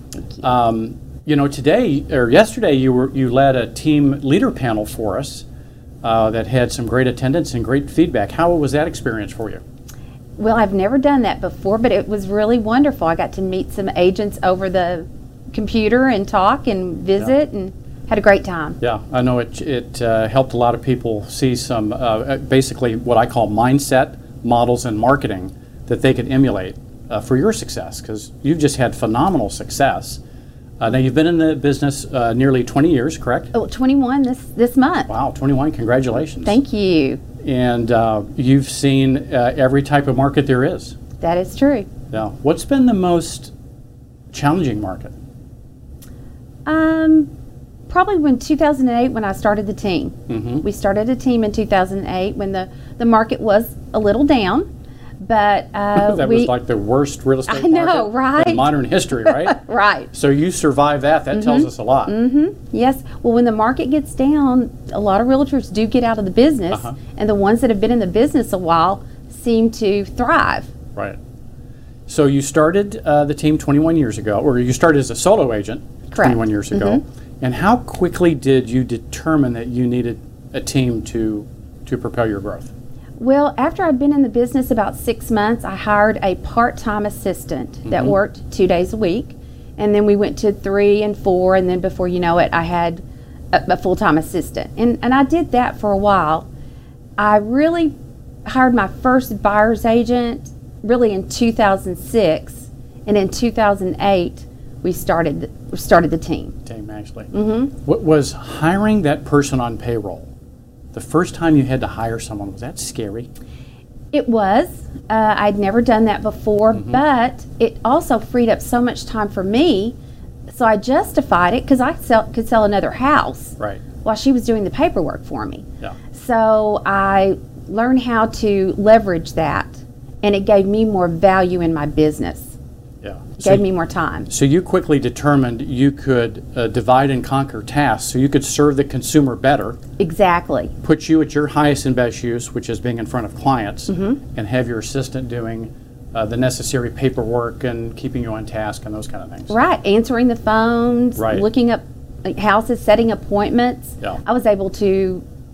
Thank you. Um, you know, today or yesterday, you were you led a team leader panel for us uh, that had some great attendance and great feedback. How was that experience for you? well, I've never done that before, but it was really wonderful. I got to meet some agents over the computer and talk and visit and had a great time. Yeah, I know it, it uh, helped a lot of people see some uh, uh, basically what I call mindset models in marketing that they could emulate uh, for your success because you've just had phenomenal success. Uh, now, you've been in the business uh, nearly 20 years, correct? Oh, 21 this this month. Wow, 21, congratulations. Thank you. And uh, you've seen uh, every type of market there is. That is true. Yeah. What's been the most challenging market? Um, probably when 2008 when I started the team. Mm-hmm. We started a team in 2008 when the the market was a little down, but uh, That we was like the worst real estate I know, market in right? Mm-hmm. modern history, right? right. So you survive that. That tells us a lot. Yes. Well, when the market gets down, a lot of realtors do get out of the business, Uh-huh. and the ones that have been in the business a while seem to thrive. Right. So you started uh, the team 21 years ago, or you started as a solo agent Correct. Mm-hmm. 21 years ago. And how quickly did you determine that you needed a team to to propel your growth? Well, after I'd been in the business about six months, I hired a part time assistant that worked two days a week. And then we went to three and four. And then before you know it, I had a, a full time assistant. And, and I did that for a while. I really hired my first buyer's agent really in 2006. And in 2008, we started, the- we started the team. Team actually. Mm-hmm. What was hiring that person on payroll? The first time you had to hire someone was that scary? It was. Uh, I'd never done that before, Mm-hmm. but it also freed up so much time for me. So I justified it because I sell, could sell another house Right. while she was doing the paperwork for me. Yeah. So I learned how to leverage that, and it gave me more value in my business, Yeah. So, gave me more time. so you quickly determined you could uh, divide and conquer tasks, so you could serve the consumer better. Exactly. put you at your highest and best use, which is being in front of clients, Mm-hmm. and have your assistant doing uh, the necessary paperwork and keeping you on task and those kind of things. Right. Answering the phones, Right. looking up like, houses, setting appointments. Yeah. I was able to